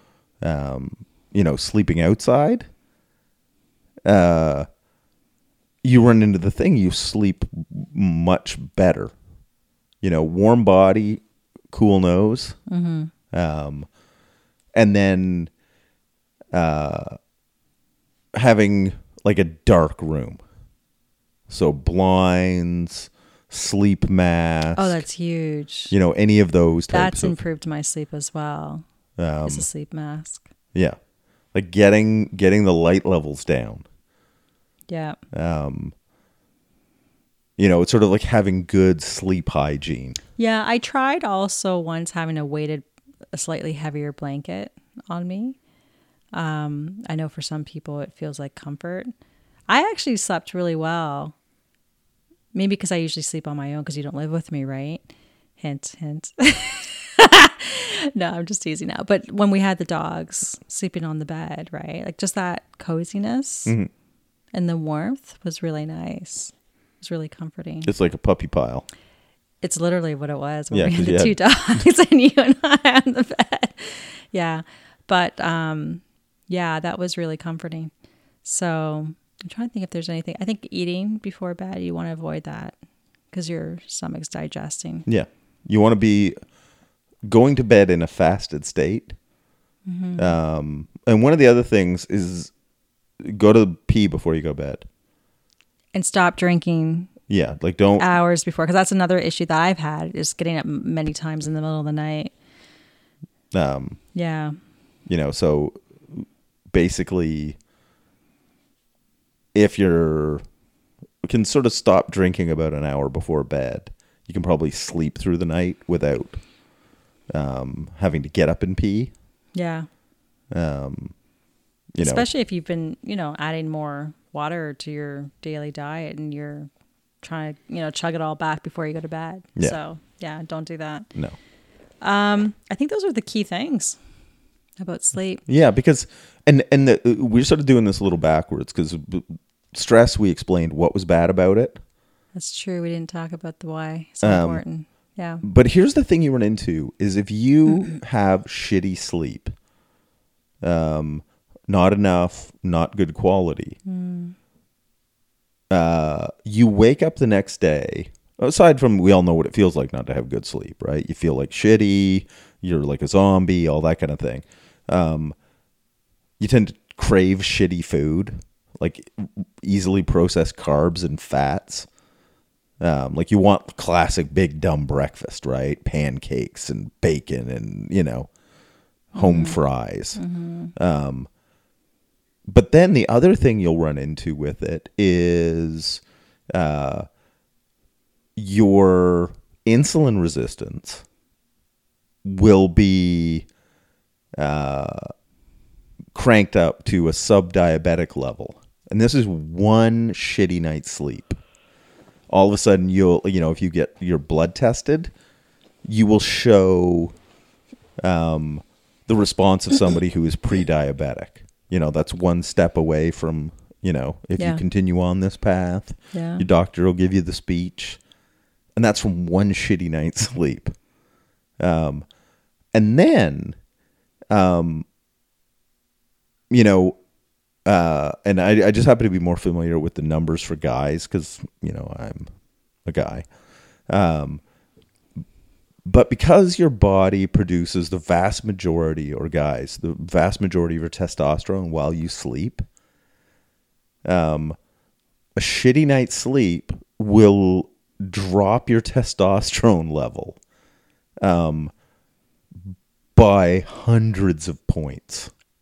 um, you know, sleeping outside, uh, you run into the thing. You sleep much better. You know, warm body, cool nose, um, and then uh, having like a dark room, so blinds, sleep mask. Oh, that's huge. you know any of those types That's of improved my sleep as well. um, is a sleep mask. yeah, like getting getting the light levels down. Yeah. Um, you know, it's sort of like having good sleep hygiene. Yeah, I tried also once having a weighted, a slightly heavier blanket on me. Um, I know for some people it feels like comfort. I actually slept really well. Maybe because I usually sleep on my own because you don't live with me, right? Hint, hint. no, I'm just teasing now. But when we had the dogs sleeping on the bed, right? Like just that coziness and the warmth was really nice. It was really comforting. It's like a puppy pile. It's literally what it was when Yeah, we had the two dogs and you and I on the bed. Yeah. But um yeah, that was really comforting. So I'm trying to think if there's anything. I think eating before bed, you want to avoid that because your stomach's digesting. Yeah. You want to be going to bed in a fasted state. Mm-hmm. Um, and one of the other things is go to pee before you go to bed. And stop drinking Yeah. Like don't, hours before because that's another issue that I've had is getting up many times in the middle of the night. um, Yeah. you know, so basically, if you're, can sort of stop drinking about an hour before bed, you can probably sleep through the night without um, having to get up and pee. Yeah. Um, you know, especially if you've been you know adding more water to your daily diet and you're trying to you know chug it all back before you go to bed. Yeah. so yeah don't do that. No. um i think those are the key things about sleep. Yeah, because and and the, we started doing this a little backwards because stress. We explained what was bad about it, that's true. We didn't talk about the why. So Um, important. Yeah. but here's the thing you run into is if you have shitty sleep, um, not enough, not good quality, uh, you wake up the next day. Aside from we all know what it feels like not to have good sleep, right? You feel like shitty, you're like a zombie, all that kind of thing. Um, you tend to crave shitty food, like easily processed carbs and fats. Um, like you want classic big dumb breakfast, right? Pancakes and bacon and you know, home fries. Um, but then the other thing you'll run into with it is uh, your insulin resistance will be uh, cranked up to a sub diabetic level. And this is one shitty night's sleep. all of a sudden you'll you know if you get your blood tested, you will show um, the response of somebody who is pre-diabetic. You know, that's one step away from you know if Yeah. you continue on this path, Yeah. your doctor will give you the speech, and that's from one shitty night's sleep. Um, and then, um, you know, uh, and I, I just happen to be more familiar with the numbers for guys because you know I'm a guy. Um, but because your body produces the vast majority, or guys, the vast majority of your testosterone while you sleep, um, a shitty night's sleep will drop your testosterone level um, by hundreds of points